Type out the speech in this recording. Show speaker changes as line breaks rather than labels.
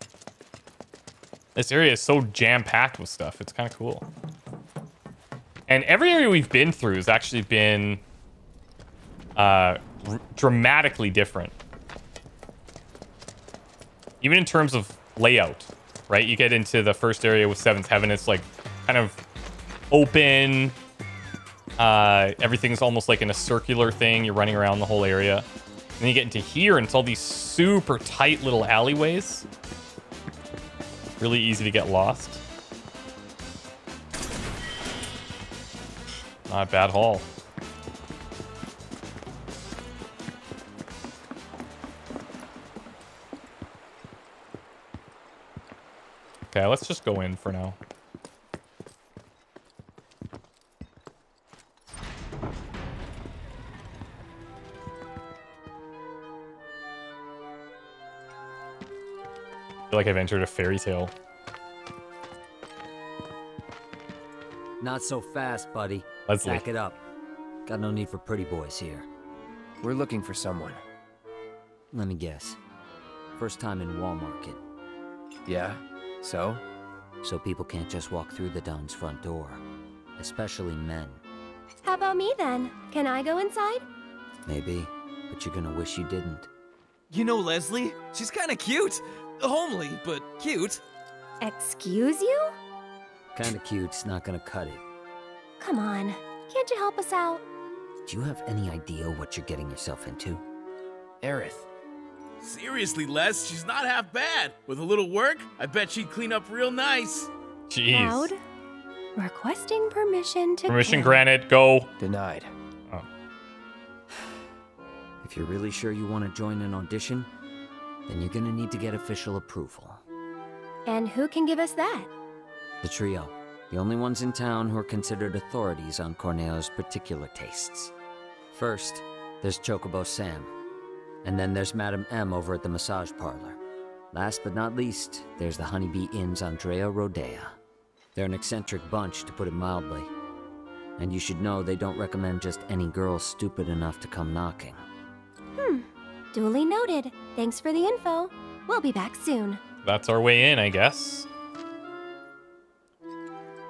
This area is so jam-packed with stuff. It's kind of cool. And every area we've been through has actually been uh, dramatically different. Even in terms of layout, right? You get into the first area with Seventh Heaven, it's like kind of open. Uh, everything's almost like in a circular thing. You're running around the whole area. And then you get into here, and it's all these super tight little alleyways. Really easy to get lost. Not a bad haul. Okay, let's just go in for now. Like I've entered a fairy tale.
Not so fast, buddy.
Leslie.
Back it up. Got no need for pretty boys here.
We're looking for someone.
Let me guess. First time in Wall Market,
Yeah? So?
so people can't just walk through the Don's front door. Especially men.
How about me then? Can I go inside?
Maybe, but you're gonna wish you didn't.
You know Leslie? She's kind of cute. Homely, but cute.
Excuse you?
Kinda cute's not gonna cut it.
Come on. Can't you help us out?
Do you have any idea what you're getting yourself into?
Aerith.
Seriously, Les, she's not half bad. With a little work, I bet she'd clean up real nice.
Jeez.
Cloud? Requesting permission to
Permission
kill.
granted. Go.
Denied. Oh.
If you're really sure you want to join an audition, then you're gonna need to get official approval.
And who can give us that?
The trio, the only ones in town who are considered authorities on Corneo's particular tastes. First, there's Chocobo Sam. And then there's Madam M over at the massage parlor. Last but not least, there's the Honeybee Inn's Andrea Rodea. They're an eccentric bunch, to put it mildly. And you should know they don't recommend just any girl stupid enough to come knocking. Hmm.
Duly noted. Thanks for the info. We'll be back soon.
That's our way in, I guess.